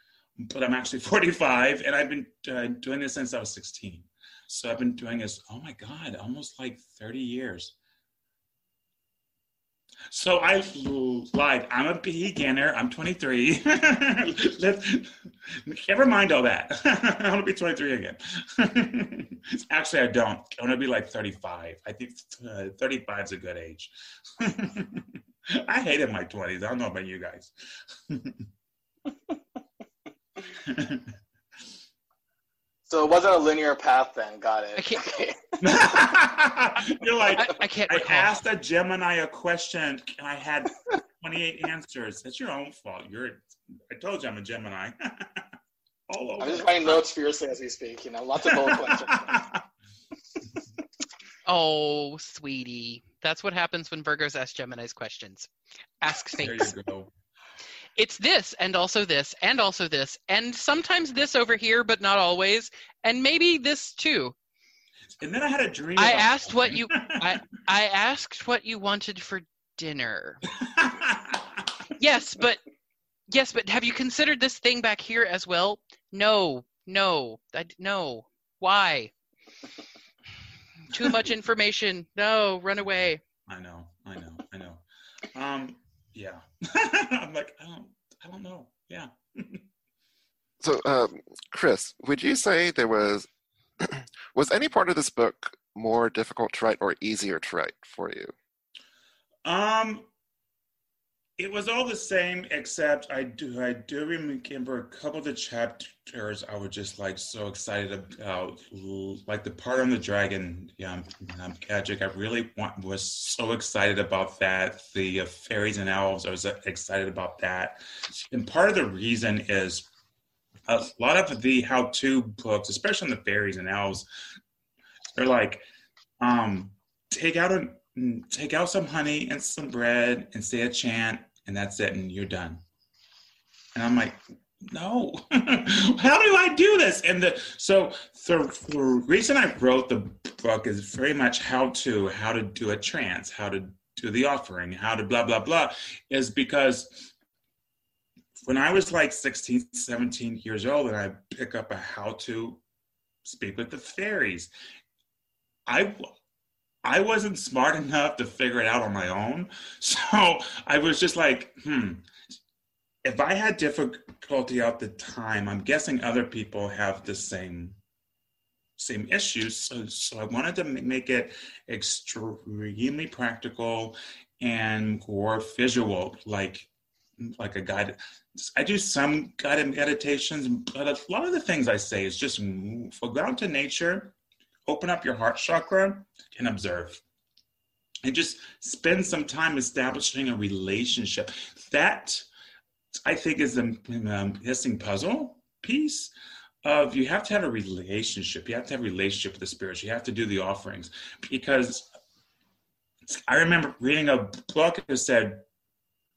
but I'm actually 45, and I've been uh, doing this since I was 16. So I've been doing this. Oh my God, almost like 30 years. So I lied. I'm a beginner. I'm 23. never mind all that. I want to be 23 again. Actually, I don't. I want to be like 35. I think uh, 35 is a good age. I hated my 20s. I don't know about you guys. So it wasn't a linear path then. Got it. I can't- Okay. You're like, I, I can't I recall. asked a Gemini a question and I had 28 answers. That's your own fault. You're I told you I'm a Gemini. All over. I'm just writing notes fiercely as we speak. You know, lots of bullet questions. Oh, sweetie. That's what happens when Virgos ask Gemini's questions. Ask there you go. It's this, and also this, and also this, and sometimes this over here, but not always, and maybe this too. And then I had a dream. I asked what you- I I asked what you wanted for dinner. Yes, but yes, but have you considered this thing back here as well? No, no, I, no. Why? Too much information. No, run away. I know, I know, I know. Um, yeah. I'm like, I don't, I don't know. Yeah. So, um, Chris, would you say there was was any part of this book more difficult to write or easier to write for you? Um, it was all the same, except I do I do remember a couple of the chapters I was just like so excited about, like the part on the dragon, yeah, um, Kajic. I really want, was so excited about that. The uh, fairies and elves, I was uh, excited about that, and part of the reason is a lot of the how-to books, especially on the fairies and elves, they're like, um, take out a take out some honey and some bread and say a chant and that's it and you're done. And i'm like no. How do i do this? And the so the, the reason i wrote the book is very much how to how to do a trance how to do the offering how to blah blah blah is because when i was like 16 17 years old and i pick up a how to speak with the fairies i I wasn't smart enough to figure it out on my own. So I was just like, hmm, if I had difficulty at the time, I'm guessing other people have the same same issues. So, so I wanted to make it extremely practical and more visual, like like a guide. I do some guided meditations, but a lot of the things I say is just go out to nature, open up your heart chakra, and observe. And just spend some time establishing a relationship. That I think is the missing puzzle piece of you have to have a relationship. You have to have a relationship with the spirits. You have to do the offerings because I remember reading a book that said,